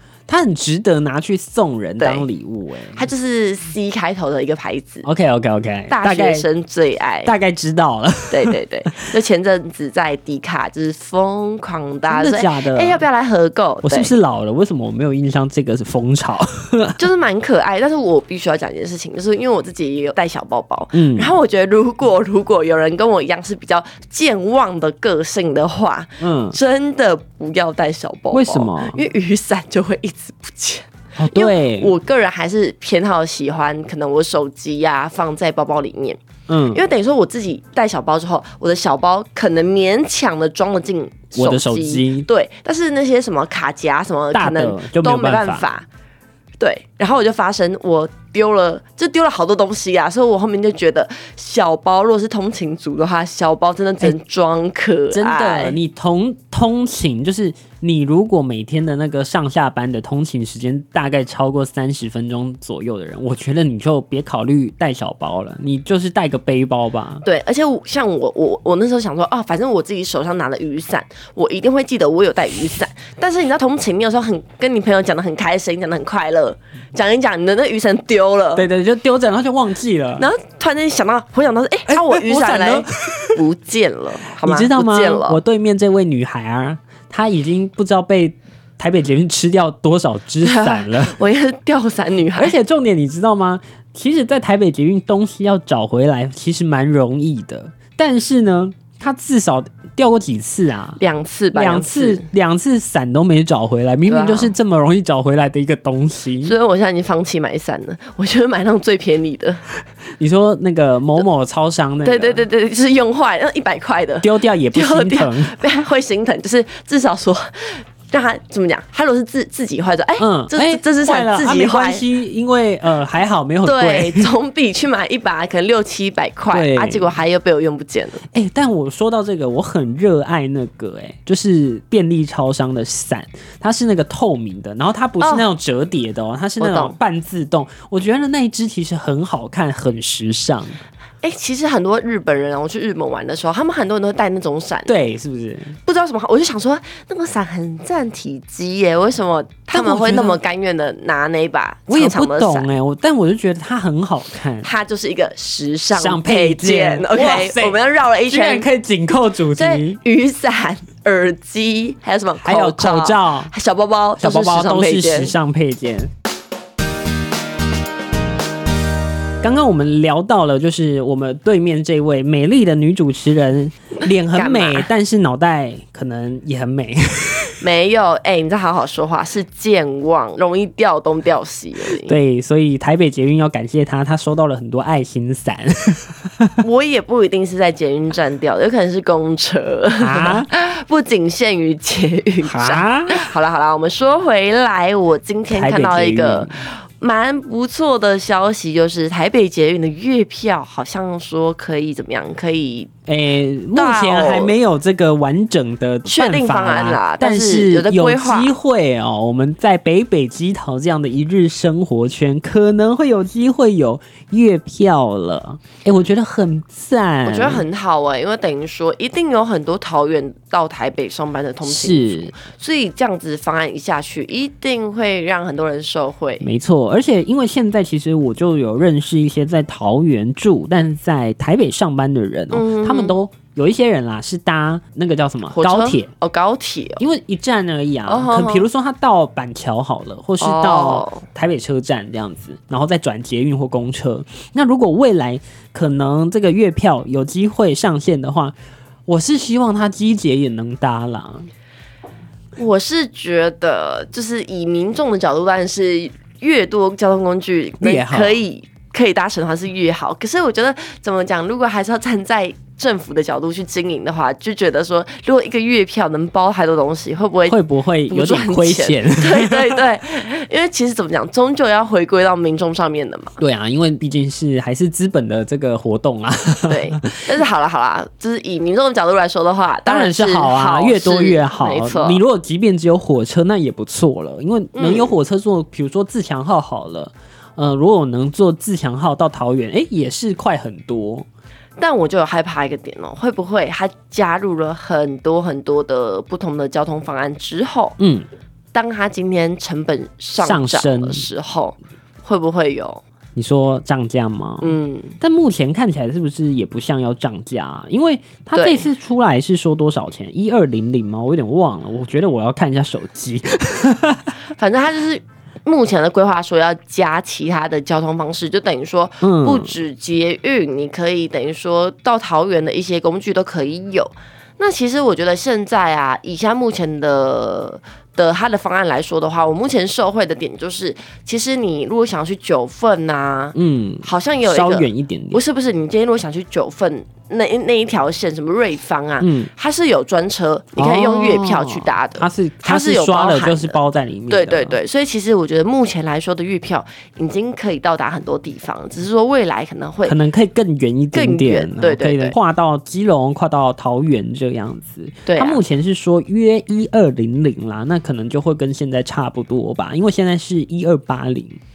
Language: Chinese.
它很值得拿去送人对当礼物哎、它就是 C 开头的一个牌子， OK OK OK，大学哦概生最爱。大概知道 了。对对对，就前阵子在迪卡就是疯狂搭，真的所以假的哎、要不要来合购？我是对不是老了？为什么我没有印象这个是风潮？就是蛮可爱？但是我必须要讲一件事情，就是因为我自己也有带小包包，嗯 然后我觉得如果如果有人跟我一样是比较健忘的个性的话，嗯，真的不要带小包包。为什么因为雨伞就会一直不见。哦因为对，我个人还是偏好喜欢，可能我手机呀、放在包包里面，嗯因为等于说我自己带小包之后，我的小包可能勉强的装得进我的手机对，但是那些什么卡夹什么，大可的能就没都有没办法法。对，然后我就发生我丢了，就丢了好多东西啊，所以我后面就觉得小包如果是通勤族的话，小包真的哎只能装可爱，真哎的，你同通勤就是你如果每天的那个上下班的通勤时间大概超过三十分钟左右的人，我觉得你就别考虑带小包了，你就是带个背包吧。对，而且我像我我我那时候想说啊，反正我自己手上拿了雨伞，我一定会记得我有带雨伞。但是你知道同情，你有时候很跟你朋友讲的很开心，讲的很快乐，讲一讲你的那雨伞丢了，对对，就丢着，然后就忘记了。然后突然间想到，回想到说，哎、哎啊，我哎雨我伞伞嘞呢不见了，好你吗？知道吗不见？了我。对面这位女孩啊，她已经不知道被台北捷运吃掉多 少只伞了。我也是掉伞女孩 而，且重点你知道吗？其实，在台北捷运东西要找回来，其实蛮容易的。但是呢，他至少掉过几次啊？两次吧，两次，两次伞都没找回来，明明对啊就是这么容易找回来的一个东西。所以我现在已经放弃买伞了，我觉得买那种最便宜的，你说那个某某超商那个，对对，对对，就是用坏那一百块的，丢掉也不丢心掉疼， 会心疼，就是至少说。让他怎么讲？他如果是自自己坏的，哎、嗯，这、哎这是坏伞了，自啊己没坏关，系，因为呃还好没有很对贵。，总比去买一把可能六七百块对啊，结果还又被我用不见了。哎、但我说到这个，我很热爱那个、哎，就是便利超商的伞，它是那个透明的，然后它不是哦那种折叠的哦，它是那我种懂半自动。我觉得那一只其实很好看，很时尚，哎、其实很多日本人啊，我去日本玩的时候，他们很多人都会带那种伞，对，是不是？不知道什么好，我就想说那个伞很占体积耶，为什么他们会那么甘愿的拿那一把我也长不长的懂伞？哎、我但我就觉得它很好看，它就是一个时尚上配配件件哇 OK，塞我们要绕了一居然圈，可以紧扣主所以题，雨伞、耳机，还有什么？还有口、罩、小包包，小包包都都是是时尚配时件。尚配件。刚刚我们聊到了，就是我们对面这位美丽的女主持 人，脸很干美嘛，但是脑袋可能也很 美。没有，哎、你再好好说话，是健忘，容易掉东掉西而已。对，所以台北捷运要感谢她，她收到了很多爱心伞我也不一定是在捷运站掉的，有可能是公车， 啊不仅限于捷运站。啊！好了好了，我们说回来，我今天看到一个蛮不错的消息，就是台北捷运的月票好像说可以怎么样，可以诶、目前还没有这个完整的哦确定办法方案啦但但是是有在有规划机会哦。我们在北北基桃这样的一日生活圈，可能会有机会有月票了。诶、我觉得很赞，我觉得很好哎、因为等于说一定有很多桃园到台北上班的通勤，是所以这样子方案一下去，一定会让很多人受惠。没错。而且因为现在其实我就有认识一些在桃园住，但是在台北上班的人哦，嗯他们都有一些人啦是搭那个叫什么火车高铁。哦，高铁哦因为一站而已啊，哦可能比如说他到板桥好了，或是到哦台北车站这样子，然后再转捷运或公车。那如果未来可能这个月票有机会上线的话，我是希望他机捷也能搭啦。我是觉得，就是以民众的角度，当然是越多交通工具能越好可以可以搭乘的话是越好。可是我觉得怎么讲，如果还是要站在政府的角度去经营的话，就觉得说，如果一个月票能包太多东西，哎会不会？会不会有点亏钱？ 对对对，因为其实怎么讲，终究要回归到民众上面的嘛。对啊，因为毕竟是还是资本的这个活动啊， 对，但是好了好了，就是以民众的角度来说的话，当然是是好啊，好越多越好没错。。你如果即便只有火车，那也不错了，因为能有火车嗯坐，比如说自强号好了。呃，如果我能坐自强号到桃园，哎、也是快很多。但我就有害怕一个点哦，会不会它加入了很多很多的不同的交通方案之后，嗯，当它今天成本上上涨升的时候，会不会有？你说涨价吗？嗯，但目前看起来是不是也不像要涨价、啊？因为它对这次出来是说多少钱？一二零零吗？我有点忘了，我觉得我要看一下手机。反正它就是目前的规划说要加其他的交通方式，就等于说嗯，不止捷运，你可以等于说到桃园的一些工具都可以有。那其实我觉得现在啊，以下目前的的它的方案来说的话，我目前受惠的点就是，其实你如果想要去九份呐、嗯，好像也有一稍个远一点点不。是不是，你今天如果想去九份那那一条线，什么瑞芳啊，嗯，它是有专车，你可以用月票去搭的。它是它它是是有刷包了，含就是的包在里面。对对。对，所以其实我觉得目前来说的月票已经可以到达很多地方，只是说未来可能会可能可以更远一点点，更远对对可以对跨到基隆，跨到桃园这样子。对啊他目前是说约一二零零啦，那可能就会跟现在差不多吧，因为现在是一二八零。